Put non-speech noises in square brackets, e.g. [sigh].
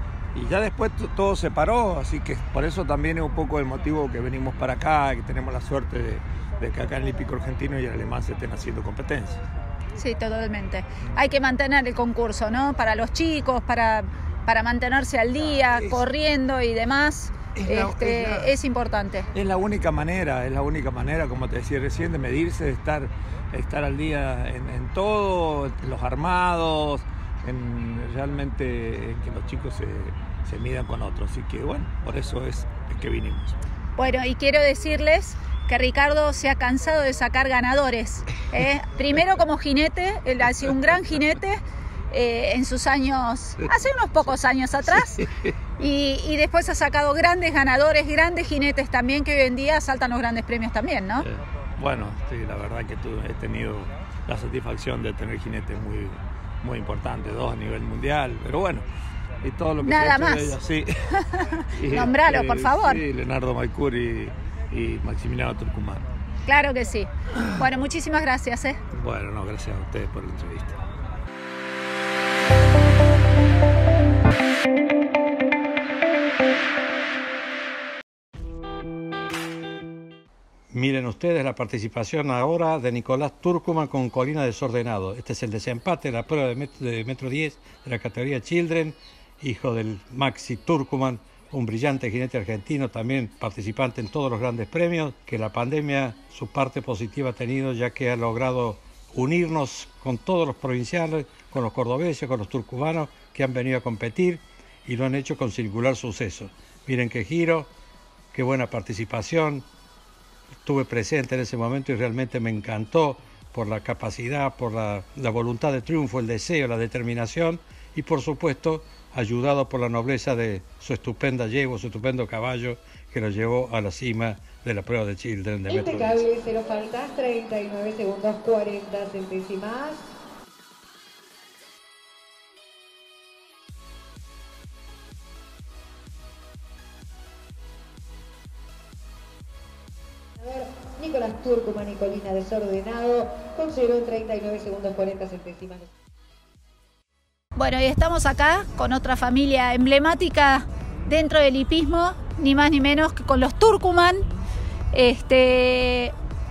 Y ya después todo se paró, así que por eso también es un poco el motivo que venimos para acá, que tenemos la suerte de, de que acá en el hípico argentino y el alemán se estén haciendo competencias. Sí, totalmente. Hay que mantener el concurso, ¿no? Para los chicos, para, para mantenerse al día, es, corriendo y demás. Es, la, este, es, la, es, importante. Es la única manera, es la única manera, como te decía recién, de medirse, de estar, estar al día en, en todo, los armados, en realmente en que los chicos se, se midan con otros. Así que bueno, por eso es, es que vinimos. Bueno, y quiero decirles que Ricardo se ha cansado de sacar ganadores. ¿eh? [laughs] Primero como jinete, él ha sido un gran jinete eh, en sus años, hace unos pocos años atrás, y, y, después ha sacado grandes ganadores, grandes jinetes también, que hoy en día saltan los grandes premios también, ¿no? Eh, bueno, sí, la verdad que tú, he tenido la satisfacción de tener jinetes muy, muy importantes, dos a nivel mundial, pero bueno. Y todo lo que Nada se más. De ella, sí. [laughs] Nombralo, por favor. Sí, Leonardo Maicur y, y Maximiliano Turcumán. Claro que sí. Bueno, muchísimas gracias. ¿eh? Bueno, no, gracias a ustedes por la entrevista. Miren ustedes la participación ahora de Nicolás Turcuman con Colina Desordenado. Este es el desempate de la prueba de metro, de metro 10 de la categoría Children, hijo del Maxi Turcuman un brillante jinete argentino, también participante en todos los grandes premios, que la pandemia su parte positiva ha tenido ya que ha logrado unirnos con todos los provinciales, con los cordobeses, con los turcumanos que han venido a competir y lo han hecho con singular suceso. Miren qué giro, qué buena participación. Estuve presente en ese momento y realmente me encantó por la capacidad, por la, la voluntad de triunfo, el deseo, la determinación y por supuesto ayudado por la nobleza de su estupenda yegua, su estupendo caballo que lo llevó a la cima de la prueba de Children de. Impecable, cero faltas, 39 segundos 40 centésimas. Nicolás Turcuma, Nicolina desordenado, con 0 en 39 segundos 40 centésimas. Bueno, y estamos acá con otra familia emblemática dentro del hipismo, ni más ni menos que con los Turcuman. Este,